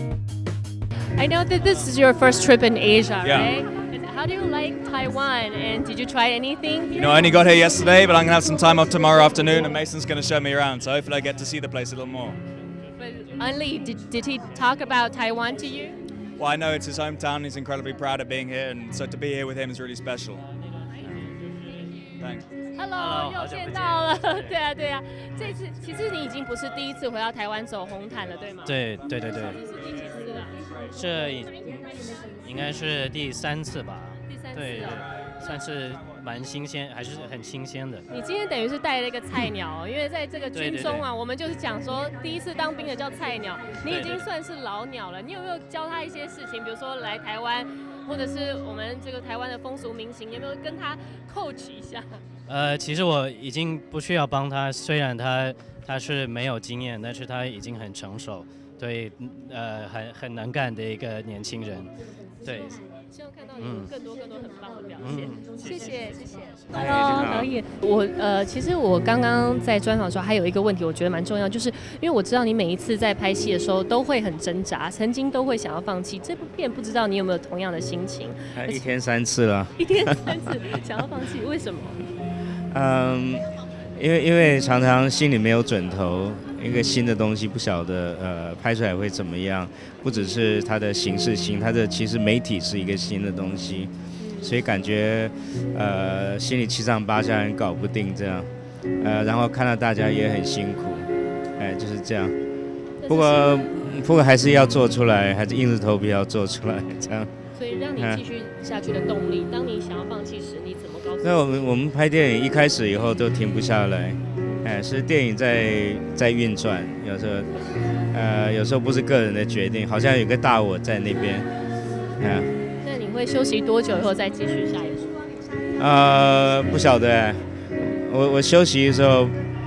I know that this is your first trip in Asia, right? How do you like Taiwan? And did you try anything? You know, I only got here yesterday, but I'm gonna have some time off tomorrow afternoon, and Mason's gonna show me around. So hopefully, I get to see the place a little more. But did, did he talk about Taiwan to you? Well, I know it's his hometown. He's incredibly proud of being here, and so to be here with him is really special. Hello, Hello，又见到了，对啊，对啊，这次其实你已经不是第一次回到台湾走红毯了，对吗？对，对对对。这应该是第三次吧。对算是蛮新鲜，还是很新鲜的。你今天等于是带了一个菜嗯鸟，因为在这个军中啊，我们就是讲说第一次当兵的叫菜鸟，你已经算是老鸟了。你有没有教他一些事情，比如说来台湾，或者是我们这个台湾的风俗民情，有没有跟他 coach 一下？呃，其实我已经不需要帮他，虽然他他是没有经验，但是他已经很成熟，对，呃，很很能干的一个年轻人，对。希望看到你有嗯更多更多很棒的表现。嗯谢谢谢谢。哎 Hello，导演，我呃，其实我刚刚在专访的时候，还有一个问题，我觉得蛮重要，就是因为我知道你每一次在拍戏的时候都会很挣扎，曾经都会想要放弃。这部片不知道你有没有同样的心情？哎一天三次了，一天三次想要放弃，为什么？嗯，因为因为常常心里没有准头，一个新的东西不晓得呃拍出来会怎么样，不只是它的形式新，它的其实媒体是一个新的东西，所以感觉呃心里七上八下，很搞不定这样，呃然后看到大家也很辛苦，哎就是这样，不过不过还是要做出来，还是硬着头皮要做出来这样。所以让你继续下去的动力。当你想要放弃时，你怎么告诉？那我们我们拍电影一开始以后都停不下来，哎，是电影在在运转，有时候，呃，有时候不是个人的决定，好像有个大我在那边，哎，那你会休息多久以后再继续下一步？呃，不晓得哎，我我休息的时候，